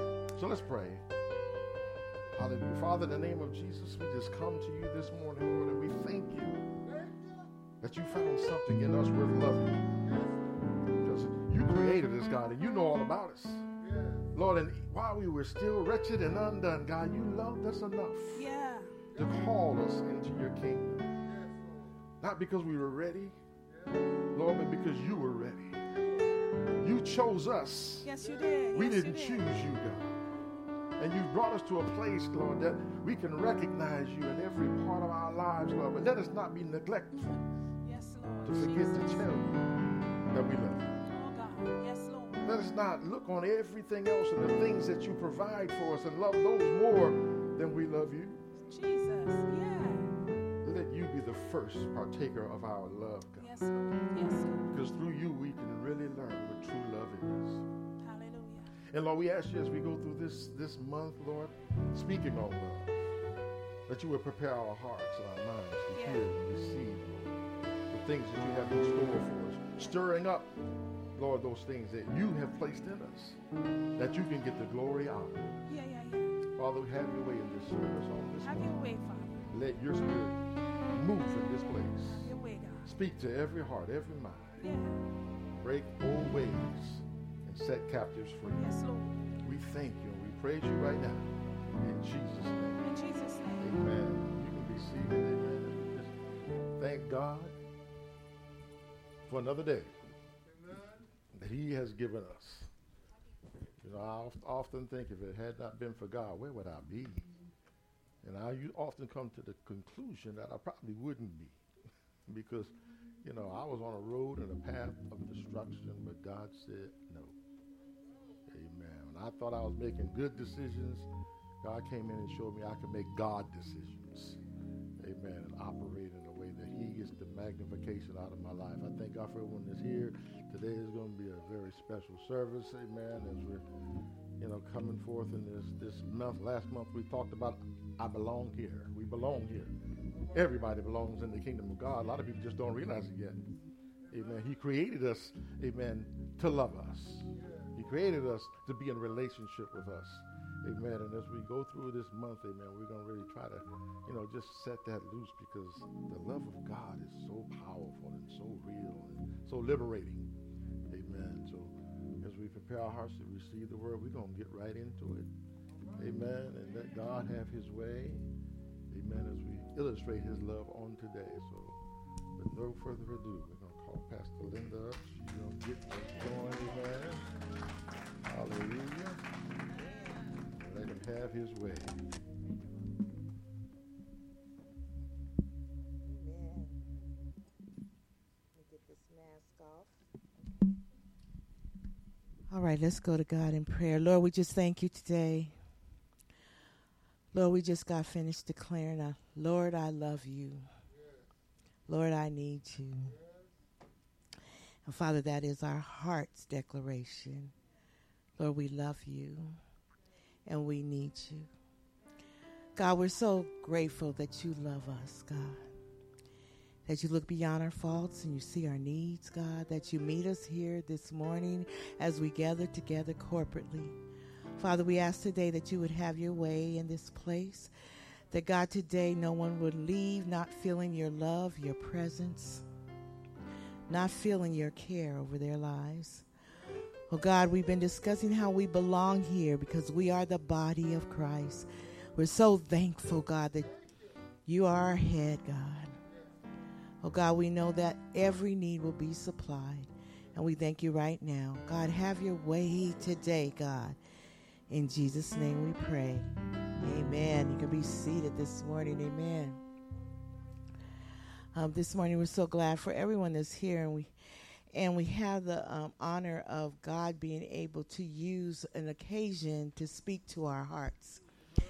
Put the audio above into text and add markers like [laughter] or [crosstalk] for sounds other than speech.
So let's pray. Hallelujah. Father, in the name of Jesus, we just come to you this morning, Lord, and we thank you that you found something in us worth loving. Because you created us, God, and you know all about us. Lord, and while we were still wretched and undone, God, you loved us enough Yeah. to call us into your kingdom. Not because we were ready, Lord, but because you were ready. You chose us. Yes, you did. We Yes, didn't you choose you, God. And you've brought us to a place, Lord, that we can recognize you in every part of our lives, Lord. But let us not be neglectful Yes, Lord. to forget to tell you that we love you. Let us not look on everything else and the things that you provide for us and love those more than we love you. Jesus. Yeah. Let you be the first partaker of our love, God. Yes, Lord. Yes, Lord. Because through you, we can really learn what true love is. Hallelujah. And Lord, we ask you as we go through this, this month, Lord, speaking on love, that you would prepare our hearts and our minds to Yeah. hear and receive, Lord, the things that you have in store for us. Stirring up, Lord, those things that you have placed in us, that you can get the glory out of. Yeah, yeah, yeah. Father, have your way in this service on this Have your way, Father. Let your spirit move in this place. Have your way, God. Speak to every heart, every mind. Yeah. Break old ways and set captives free. Yes, Lord. We thank you and we praise you right now. In Jesus' name. In Jesus' name. Amen. You can be seated. Amen. Thank God for another day He has given us. You know, I oft- often think if it had not been for God, where would I be? And I u- often come to the conclusion that I probably wouldn't be [laughs] because, you know, I was on a road and a path of destruction, but God said no. Amen. When I thought I was making good decisions, God came in and showed me I could make God decisions. Amen. And operate in a way that He gets the magnification out of my life. I thank God for everyone that's here. Today is going to be a very special service. Eh, amen. As we're, you know, coming forth in this this month. Last month we talked about I belong here. We belong here. Everybody belongs in the kingdom of God. A lot of people just don't realize it yet. Amen. He created us, amen, to love us. He created us to be in relationship with us. Amen. And as we go through this month, amen, we're going to really try to, you know, just set that loose because the love of God is so powerful and so real and so liberating. Prepare our hearts to receive the word, we're going to get right into it. Amen. And let God have his way. Amen. As we illustrate his love on today. So with no further ado, we're going to call Pastor Linda up. She's going to get us going. Amen. Hallelujah. Let him have his way. All right, let's go to God in prayer. Lord, we just thank you today. Lord, we just got finished declaring, Lord, I love you. Lord, I need you. And Father, that is our heart's declaration. Lord, we love you and we need you. God, we're so grateful that you love us, God. That you look beyond our faults and you see our needs, God. That you meet us here this morning as we gather together corporately. Father, we ask today that you would have your way in this place. That God, today no one would leave not feeling your love, your presence, not feeling your care over their lives. Oh God, we've been discussing how we belong here because we are the body of Christ. We're so thankful, God, that you are our head, God. Oh God, we know that every need will be supplied. And we thank you right now. God, have your way today, God. In Jesus' name we pray. Amen. You can be seated this morning. Amen. Um, this morning we're so glad for everyone that's here, and we and we have the um, honor of God being able to use an occasion to speak to our hearts.